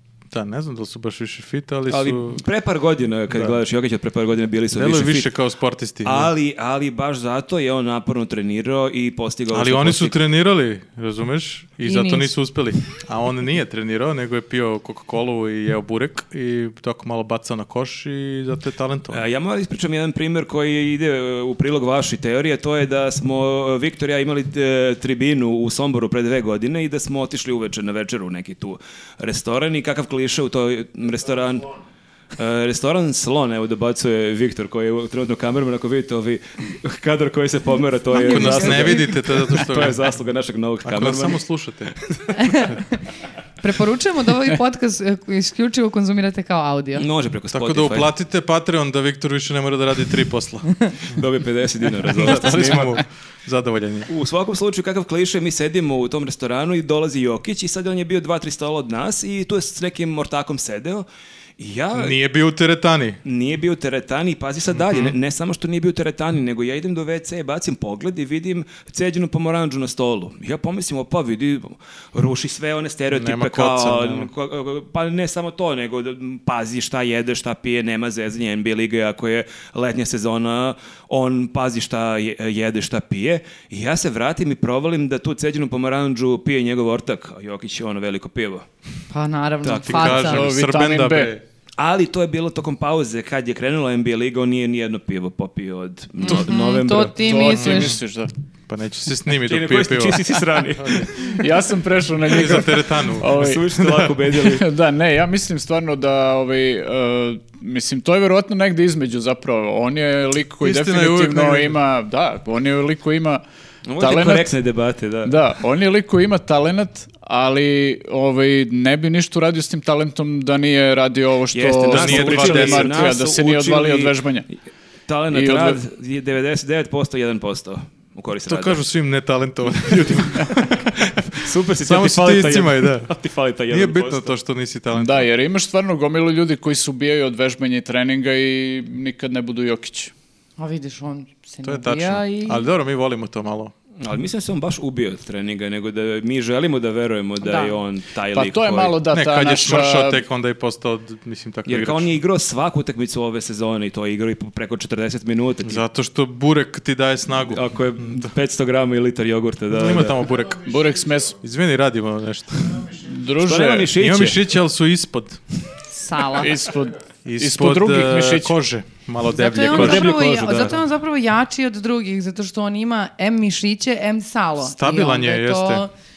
Da, ne znam da li su baš više fit, ali, Ali su... pre par godina, kad gledaš Jokić od pre par godina, bili su Delo više, je više fit. kao sportisti. Ali, ali baš zato je on naporno trenirao i postigao... ovo Ali što oni su postigao. trenirali, razumeš? I, zato nisu. nisu uspeli. A on nije trenirao, nego je pio Coca-Colu i jeo burek i tako malo bacao na koš i zato je talentovan. E, Ja moram da ispričam jedan primjer koji ide e, u prilog vašoj teoriji, a to je da smo e, Viktor i ja imali e, tribinu u Somboru pre dve godine i da smo otišli uveče na večeru u neki tu restoran i kakav kliše u toj restoran... E, restoran Slon, evo dobacuje Viktor koji je trenutno kamerman, ako vidite ovi kadar koji se pomera, to je... Ako nas zasluga- ne vidite, to je zato što... To je zasluga našeg novog Ako nas kamermana. samo slušate. Preporučujemo da ovaj podcast e, isključivo konzumirate kao audio. Može preko Spotify. Tako da uplatite Patreon da Viktor više ne mora da radi tri posla. Dobije 50 dinara za ovo. Zato smo mu zadovoljeni. U svakom slučaju, kakav kliše, mi sedimo u tom restoranu i dolazi Jokić i sad on je bio dva, tri stola od nas i tu je s nekim ortakom sedeo. I ja... Nije bio u teretani. Nije bio u teretani, pazi sad dalje, Mhm. ne, ne samo što nije bio u teretani, nego ja idem do WC, bacim pogled i vidim ceđenu pomoranđu na stolu. Ja pomislim, opa, vidi, ruši sve one stereotipe Nema kao, koca, nema. ko- pa ne samo to, nego da, m, pazi šta jede, šta pije, nema zezanja NBA lige, ako je letnja sezona, on pazi šta je- jede, šta pije. I ja se vratim i provalim da tu ceđenu pomoranđu pije njegov ortak, a Jokić je ono veliko pivo. Pa naravno, Da ti faca. Mm, kažem, Ovo, Srben vitamin da B. bre. Ali to je bilo tokom pauze, kad je krenula NBA liga, on nije nijedno pivo popio od no- novembra. Mhm. To ti To ti misliš. misliš, da. Pa neće se snimi Ti dok na pije koji ste pivo. čisi si srani. Ja sam prešao na Nije za njega. teretanu. Ovaj, Suviše ste lako ubedili. da, ne, ja mislim stvarno da, ovaj, e, mislim, to je verovatno negde između zapravo. On je lik koji Istina je uvek definitivno negde. ima, da, on je lik koji ima Ovo je talenat. korektne debate, da. Da, on je lik koji ima talenat, ali ovaj, ne bi ništa uradio s tim talentom da nije radio ovo što Jeste, smo nas nije pričali učili, dva Martija, nas da se nije učili- odvalio od vežbanja. Talenat I odve- rad je 99%, 1% u korist To rada. kažu svim netalentovanim ljudima. Super si, Samo ti su fali ti taj iscimaj, jedan- da. ti fali taj Nije 1%. bitno to što nisi talentovan. Da, jer imaš stvarno gomilu ljudi koji se ubijaju od vežbanja i treninga i nikad ne budu Jokić. A vidiš, on se To ne je tačno. ubija i... Ali dobro, mi volimo to malo. Ali mislim da se on baš ubio od treninga, nego da mi želimo da verujemo da, Da. je on taj Pa lik to je koji- malo da ne, ta kad je naša... smršao, tek onda je postao, mislim, tako Jer igrač. kao on je igrao svaku utakmicu ove sezone i to je igrao i po- preko 40 minuta. Ti- Zato što burek ti daje snagu. Ako je 500 grama i litar jogurta, da. Ima da. tamo burek. Burek s mesom. Izvini, radimo nešto. To Pa nema Druže, mišiće. Ima mišiće, ali su ispod. Sala. ispod, Ispod, ispod drugih e, mišića. kože. Malo Zato je, deblje on kože. zapravo, Deblju ja- kožu, da. zato je ono on zapravo jači od drugih, zato što on ima M mišiće, M salo. I Stabilan onda je, To jeste.